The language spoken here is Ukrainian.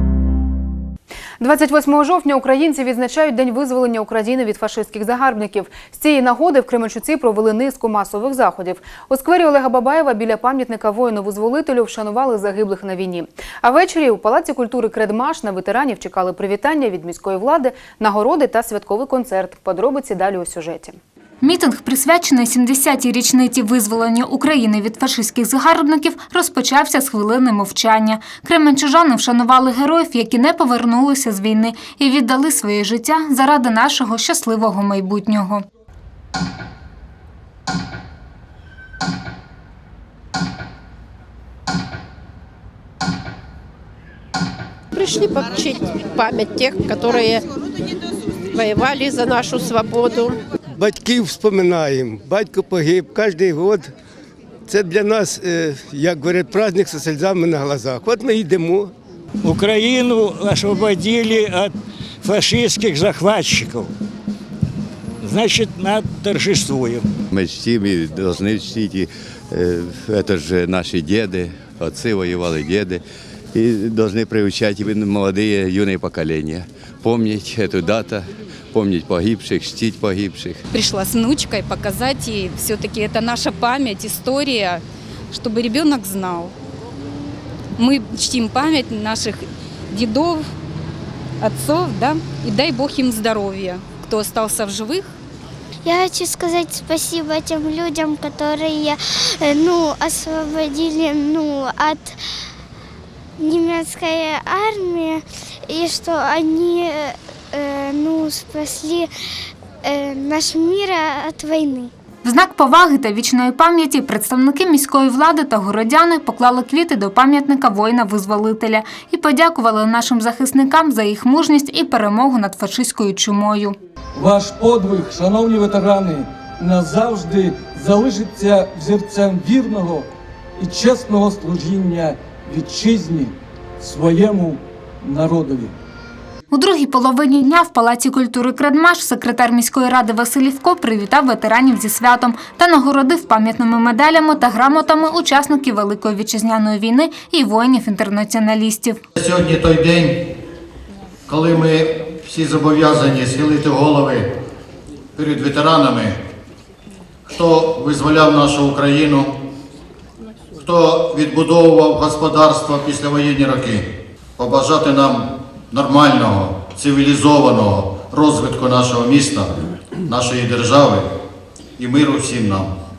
28 жовтня українці відзначають День визволення України від фашистських загарбників. З цієї нагоди в Кременчуці провели низку масових заходів. У сквері Олега Бабаєва біля пам'ятника воїну-визволителю вшанували загиблих на війні. А ввечері у Палаці культури Кредмаш на ветеранів чекали привітання від міської влади, нагороди та святковий концерт. Подробиці далі у сюжеті. Мітинг, присвячений 70-й річниці визволення України від фашистських загарбників, розпочався з хвилини мовчання. Кременчужани вшанували героїв, які не повернулися з війни і віддали своє життя заради нашого щасливого майбутнього. Пришли почтить память тех, которые воевали за нашу свободу батьків вспоминаємо. Батько погиб кожен рік. Це для нас, е, як говорять, праздник з сльозами на глазах. От ми йдемо. Україну освободили від фашистських захватчиків. Значить, над торжествуємо. Ми всі і повинні чтити. Е, це ж наші діди, отці воювали діди. І повинні приучати молоді, юне покоління. Помнить эту дату, помнить погибших, чтить погибших. пришла с внучкой показать ей, все-таки это наша память, история, чтобы ребенок знал. Мы чтим память наших дедов, отцов, да, и дай Бог им здоровья, кто остался в живых. Я хочу сказать спасибо тем людям, которые э, ну, освободили ну, от немецкая армия, и что они э, э, ну, спасли э, наш мир от войны. В знак поваги та вічної пам'яті представники міської влади та городяни поклали квіти до пам'ятника воїна-визволителя і подякували нашим захисникам за їх мужність і перемогу над фашистською чумою. Ваш подвиг, шановні ветерани, назавжди залишиться взірцем вірного і чесного служіння вітчизні своєму народові. У другій половині дня в Палаці культури Кредмаш секретар міської ради Василівко привітав ветеранів зі святом та нагородив пам'ятними медалями та грамотами учасників Великої вітчизняної війни і воїнів-інтернаціоналістів. Сьогодні той день, коли ми всі зобов'язані схилити голови перед ветеранами, хто визволяв нашу Україну, хто відбудовував господарство післявоєнні роки, побажати нам нормального, цивілізованого розвитку нашого міста, нашої держави і миру всім нам.